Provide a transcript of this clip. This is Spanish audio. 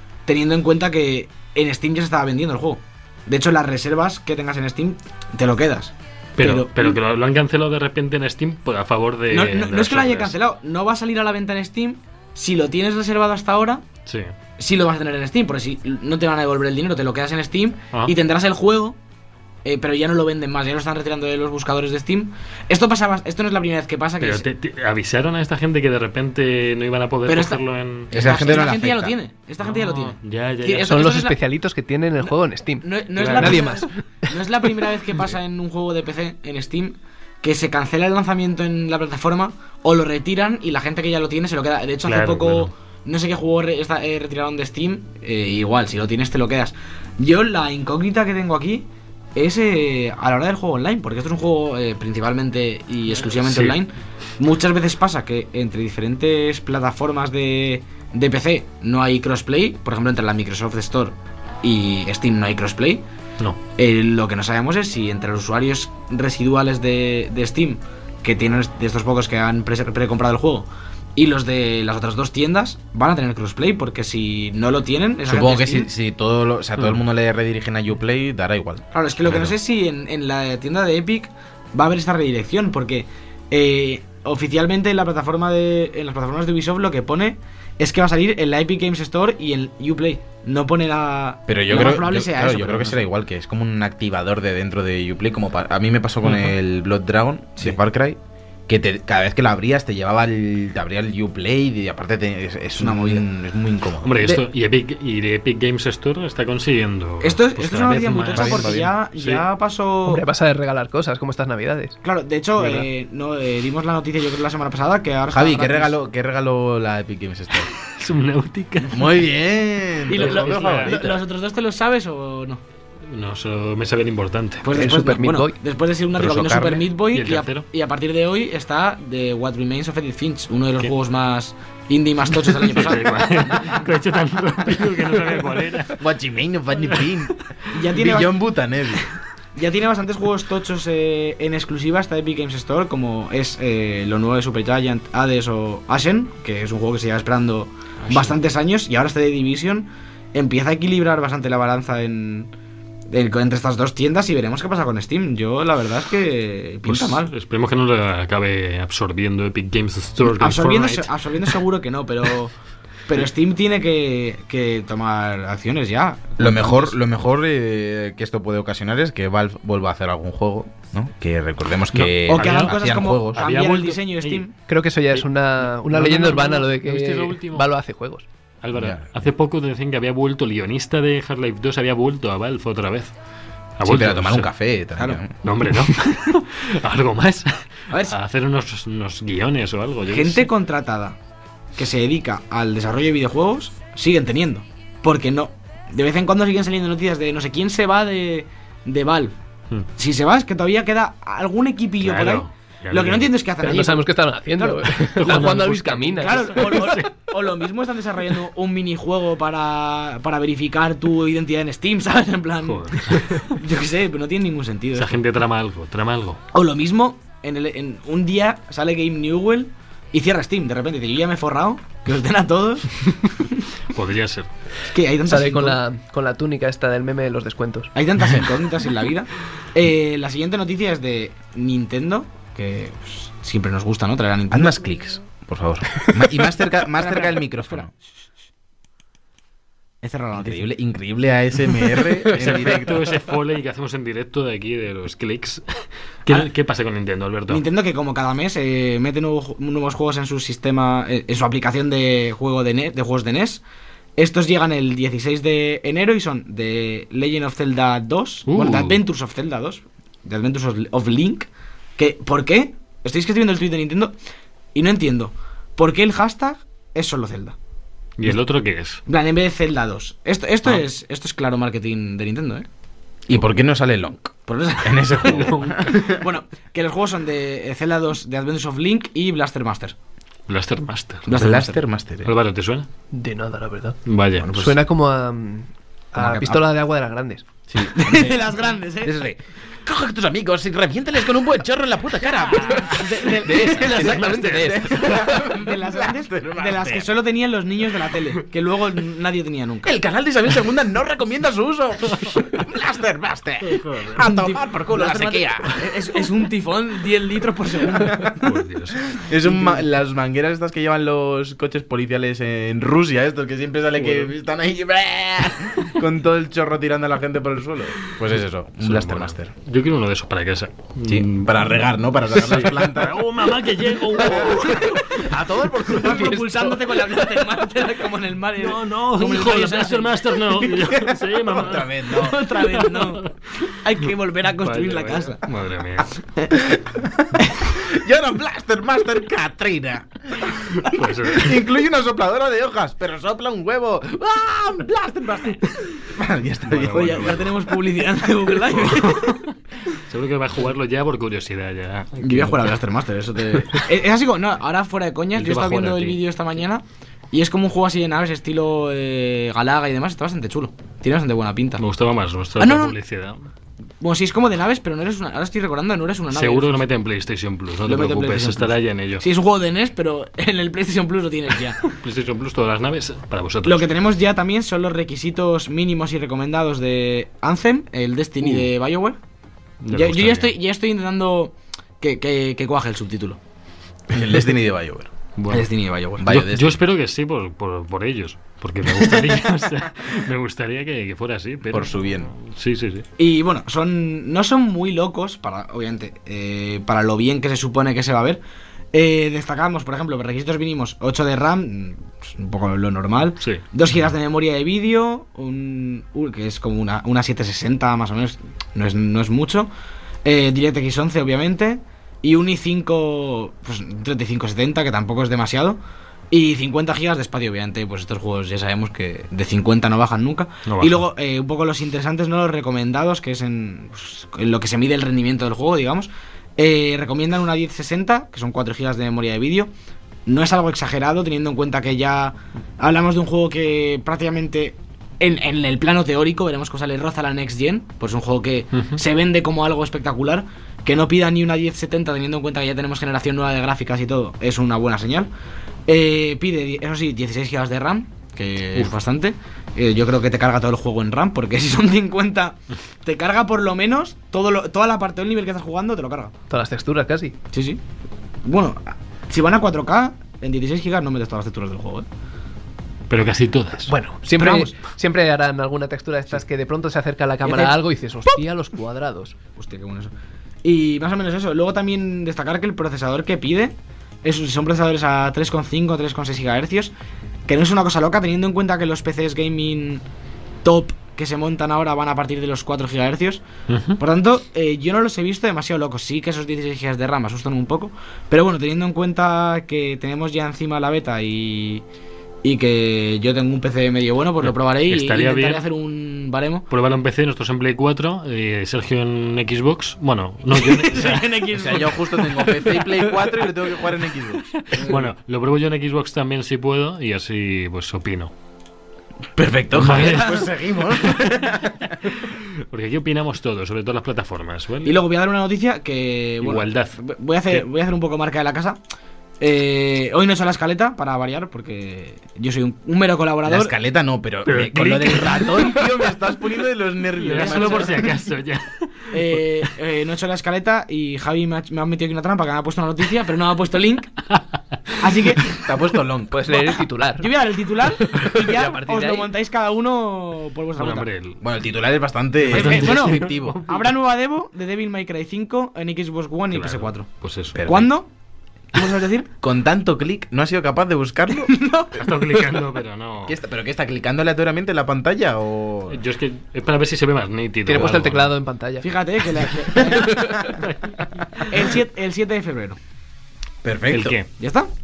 teniendo en cuenta que en Steam ya se estaba vendiendo el juego. De hecho, las reservas que tengas en Steam te lo quedas. Pero, pero que lo, lo han cancelado de repente en Steam por- a favor de. no, no- de no las es que lo haya obras. cancelado, no va a salir a la venta en Steam. Si lo tienes reservado hasta ahora, Sí. sí lo vas a tener en Steam, porque si no te van a devolver el dinero, te lo quedas en Steam Ah. y tendrás el juego eh, pero ya no lo venden más, ya lo están retirando de los buscadores de Steam. Esto pasaba, esto no es la primera vez que pasa, que Pero es- te- te avisaron a esta gente que de repente no iban a poder Pero esta- cogerlo en. Esa esta- gente esta no la gente ya lo afecta. tiene, esta gente ya lo No, tiene. Ya, ya, Tiene- ya. eso- Son eso los no es la- especialitos que tienen el juego en Steam. No, no es Claro, la nadie primera- más. No es la primera vez que pasa en un juego de PC en Steam que se cancela el lanzamiento en la plataforma o lo retiran y la gente que ya lo tiene se lo queda. De hecho, hace Claro, poco claro. no sé qué juego re- está- eh, retiraron de Steam. eh, igual, si lo tienes te lo quedas. Yo la incógnita que tengo aquí es eh, a la hora del juego online, porque esto es un juego eh, principalmente y exclusivamente Sí. online. Muchas veces pasa que entre diferentes plataformas de, de PC no hay crossplay. Por ejemplo, entre la Microsoft Store y Steam no hay crossplay. No. Eh, lo que no sabemos es si entre los usuarios residuales de, de Steam, que tienen est- de estos pocos que han pre- precomprado el juego, y los de las otras dos tiendas van a tener crossplay, porque si no lo tienen, esa Supongo gente de que si, Steam- si todo, lo- o sea, todo el Mm. mundo le redirigen a Uplay, dará igual. Claro, es que lo que no sé Claro. es si en, en la tienda de Epic va a haber esta redirección, porque eh, oficialmente en, la plataforma de, en las plataformas de Ubisoft lo que pone es que va a salir en la Epic Games Store y en Uplay. No pone la. Pero yo lo creo, más probable yo- sea claro, eso, yo pero creo que no será sé. igual, que es como un activador de dentro de Uplay. Como pa- a mí me pasó con Ujú. el Blood Dragon Sí. de Far Cry, que te- cada vez que lo abrías te llevaba el, te abría el Uplay y aparte te- es, es Una un- Es muy incómodo. Hombre, y De- esto, y, Epic, y de Epic Games Store está consiguiendo. Esto, es- pues, esto es cada una vez noticia muy más- tocha bien, va porque bien. ya, Sí. ya pasó. Hombre, pasa de regalar cosas como estas navidades. Claro, de hecho, ¿Verdad? eh, no, eh, dimos la noticia yo creo la semana pasada que ahora está Javi, ¿qué gratis. regaló, ¿qué regaló la Epic Games Store? Subnautica. muy bien. ¿Y lo- tu lo- juego lo- ¿Lo- favorito. ¿Los otros dos te los sabes o no? No, eso me sabe lo importante. Pues El Super Meat Boy. después de ser un Pero artículo socarle. Super Meat Boy ¿Y el y a, tercero? y a partir de hoy está The What Remains of Edith Finch, uno de los ¿Qué? juegos más indie más tochos del año pasado. Lo he hecho tan rápido que no sabía cuál era. What you mean of Bunny Pin? ya, tiene, Beyond bas- Butanel. ya tiene bastantes juegos tochos eh, en exclusiva hasta Epic Games Store, como es eh, lo nuevo de Supergiant, Hades o Ashen, que es un juego que se lleva esperando bastantes años y ahora este de Division empieza a equilibrar bastante la balanza en, en- entre estas dos tiendas y veremos qué pasa con Steam. Yo la verdad es que Pues pinta mal. Esperemos que no lo acabe absorbiendo Epic Games Store. con Absorbiendo, se- Fortnite. absorbiendo seguro que no, pero pero Steam tiene que, que tomar acciones ya. Lo mejor, lo mejor eh, que esto puede ocasionar es que Valve vuelva a hacer algún juego, ¿no? Que recordemos que, o que hagan hacían cosas como juegos. Había cambiar el vuelto- diseño de Oye, Steam. Creo que eso ya es Sí. una, una No, no, leyenda no, no, urbana no. este lo de que ¿No viste lo último? Valo hace juegos. ah, Álvaro, Ya. hace poco te decían que había vuelto el guionista de Half-Life 2, había vuelto a Valve otra vez. Ha Sí, vuelto, pero a tomar o un sea, café también. Claro. No, hombre, no. algo más. A ver, A hacer unos, unos guiones o algo. yo qué gente sé. contratada que se dedica al desarrollo de videojuegos siguen teniendo. Porque no. De vez en cuando siguen saliendo noticias de no sé quién se va de, de Valve. Mm. Si se va es que todavía queda algún equipillo Claro, por ahí. claro Lo que que- no entiendo es qué hacen Pero allí. no sabemos qué están haciendo. Están jugando a Luis Camina. Claro, o, o- o lo mismo están desarrollando un minijuego para, para verificar tu identidad en Steam, ¿sabes? En plan, Joder. yo qué sé, pero no tiene ningún sentido. Esa eso. gente trama algo, trama algo. O lo mismo, en, el- en un día sale Game Newell y cierra Steam. De repente dice, yo ya me he forrado, que os den a todos. Podría ser. Es que hay tantas, Sale con incógn- la, con la túnica esta del meme de los descuentos. hay tantas incógnitas en la vida. Eh, la siguiente noticia es de Nintendo, que pues, siempre nos gusta, ¿no? Traer a Haz Nintendo. más clics, por favor. Ma- y más cerca, más cerca del micrófono. He cerrado la noticia. Increíble, increíble ASMR Ese efecto, en directo. ese foley que hacemos en directo de aquí, de los clics. ¿Qué, Ah. qué pasa con Nintendo, Alberto? Nintendo que como cada mes eh, mete nuevo ju- nuevos juegos en su sistema, eh, en su aplicación de juego de, NES, de juegos de NES. Estos llegan el 16 de enero y son de Legend of Zelda 2, Uh. bueno, The Adventures of Zelda 2, The Adventures of, of Link. Que, ¿Por qué? Estoy escribiendo el tweet de Nintendo y no entiendo. ¿Por qué el hashtag es solo Zelda? ¿Y el otro qué es? En plan, en vez de Zelda 2. Esto, esto, Ah. es, esto es claro marketing de Nintendo, ¿eh? ¿Y por qué no sale Long? Por eso- En ese juego. bueno, que los juegos son de eh, Zelda 2, The Adventures of Link y Blaster Master. Blaster Master. Blaster Blaster Master. eh. Álvaro, ¿te suena? De nada, la verdad. Vaya. Suena como a, mm, Como a que- pistola de agua de las grandes. de las grandes, ¿eh? Es de, Coge a tus amigos y reviéntales con un buen chorro en la puta cara. De esas, exactamente de esas. De las grandes, Blaster de las que Master. solo tenían los niños de la tele, que luego n- nadie tenía nunca. El canal de Isabel II no recomienda su uso. Blaster Master. A tomar por culo la Blaster sequía. Es, es un tifón 10 litros por segundo. Por Dios. Es un ma- las mangueras estas que llevan los coches policiales en Rusia, estos que siempre sale que están ahí con todo el chorro tirando a la gente por el subsuelo. Pues es eso, un Blaster Master. Yo quiero uno de esos para casa. Mm, Para regar, ¿no? Para regar las plantas. ¡Oh, mamá, que llego! A todos por culo. Propulsándote con la Blaster Master como en el mar. eh. No, no, Como en el hijo, Mario el Blaster Master no. Sí, mamá. Otra vez, no. Master. Otra vez, no. Hay que volver a construir Vaya, la vaya. casa. Madre mía. Y ahora Blaster Master Katrina. Pues, eh, Incluye una sopladora de hojas, pero sopla un huevo. ¡Ah! ¡Blaster Master! ya está bien. Oye, ya, tenemos publicidad de Google Live. seguro que va a jugarlo ya por curiosidad. ya. Yo voy a jugar a Blaster Master, eso te. es, es así como. No, ahora fuera de coñas, Él yo te va estaba a jugar viendo a el ti. vídeo esta mañana y es como un juego así de naves estilo eh, Galaga y demás. Está bastante chulo. Tiene bastante buena pinta. Me gustaba más nuestra Ah, no, no. publicidad. Bueno, sí, es como de naves, pero no eres una. Ahora estoy recordando, no eres una nave. Seguro que lo mete en PlayStation Plus, no Lo te mete en preocupes, PlayStation estará Plus. ya en ello. Sí, es un juego de NES, pero en el PlayStation Plus lo tienes ya. PlayStation Plus, todas las naves para vosotros. Lo que tenemos ya también son los requisitos mínimos y recomendados de Anthem, el Destiny Uh. de Bioware. Ya me Ya- yo ya gustaría. estoy, ya estoy intentando que, que, que cuaje el subtítulo. El Destiny de Bioware. Bueno, El Destiny de este. Bioware. Bio yo, Destiny. yo espero que sí, por, por, por ellos. Porque me gustaría, o sea, me gustaría que, que fuera así. Pero... Por su bien. Sí, sí, sí. Y bueno, son no son muy locos, para obviamente, eh, para lo bien que se supone que se va a ver. Eh, destacamos, por ejemplo, requisitos mínimos 8 de RAM, mm, pues, un poco lo normal. Sí. 2 GB de memoria de vídeo, un, un- que es como una, una 760 más o menos, no es, no es mucho. Eh, DirectX 11, obviamente. Y un i5, pues un 3570, que tampoco es demasiado. Y 50 GB de espacio, obviamente, pues estos juegos ya sabemos que de 50 no bajan nunca. No Y bajan. luego eh, un poco los interesantes, no los recomendados, que es en, pues, en lo que se mide el rendimiento del juego, digamos. Eh, recomiendan una 1060, que son 4 GB de memoria de vídeo. No es algo exagerado, teniendo en cuenta que ya hablamos de un juego que prácticamente en, en el plano teórico veremos que sale roza la Next Gen, pues un juego que Ujú. se vende como algo espectacular. Que no pida ni una 1070, teniendo en cuenta que ya tenemos generación nueva de gráficas y todo, es una buena señal. Eh, pide, die- eso sí, 16 GB de RAM, que es bastante. Eh, yo creo que te carga todo el juego en RAM, porque si son 50, te carga por lo menos todo lo- toda la parte del nivel que estás jugando, te lo carga. Todas las texturas casi. Sí, sí. Bueno, si van a 4K, en 16 GB no metes todas las texturas del juego, ¿eh? Pero casi todas. Bueno, siempre, Pero vamos. siempre harán alguna textura de estas que de pronto se acerca a la cámara hace- a algo y dices, hostia, los cuadrados. Hostia, qué bueno eso. Y más o menos eso. Luego también destacar que el procesador que pide es, son procesadores a 3,5 o 3,6 GHz, que no es una cosa loca teniendo en cuenta que los PCs gaming top que se montan ahora van a partir de los 4 GHz. Ujú. Por tanto, eh, yo no los he visto demasiado locos. Sí que esos 16 GB de RAM asustan un poco. Pero bueno, teniendo en cuenta que tenemos ya encima la beta y, y que yo tengo un PC medio bueno, pues lo probaré y Eh, Estaría intentaré bien. hacer un baremo. Pruébalo en PC, nosotros en Play 4, eh, Sergio en Xbox. Bueno, no, yo en- o sea, O sea, yo justo tengo PC y Play 4 y lo tengo que jugar en Xbox. bueno, lo pruebo yo en Xbox también si puedo y así pues opino. Perfecto, Javier. Pues seguimos. Porque aquí opinamos todo, sobre todas las plataformas. ¿vale? Y luego voy a dar una noticia que. bueno, Igualdad. Voy a, hacer, ¿Qué? voy a hacer un poco marca de la casa. Eh, hoy no he hecho la escaleta para variar, porque yo soy un, un mero La colaborador. escaleta no, pero, Pero me- con lo clic. del ratón, tío, me estás poniendo de los nervios. Ya macho. solo por si acaso, ya. Eh, eh, no he hecho la escaleta y Javi me ha, me ha metido aquí una trampa que me ha puesto una noticia, pero no me ha puesto link. Así que Te ha puesto long. Puedes leer el titular. yo voy a dar el titular y Y ya a partir os de lo ahí- montáis cada uno por vuestra Bueno, hombre, cuenta. el- Bueno, el titular es bastante, Eh, bueno. descriptivo. Habrá nueva Devo de Devil May Cry 5 en Xbox One y claro, PS4. Pues eso. Pero- ¿Cuándo? ¿Qué vas a decir? Con tanto clic, ¿no has sido capaz de buscarlo? He estado clicando, pero no. ¿Qué está- ¿Pero qué está clicando aleatoriamente en la pantalla? O... Eh, Yo es que es para ver si se ve más nítido. Tiene o puesto el algo. teclado en pantalla. Fíjate que la- que- el, 7, el 7 de febrero. ¿El Perfecto. qué? ¿Ya está?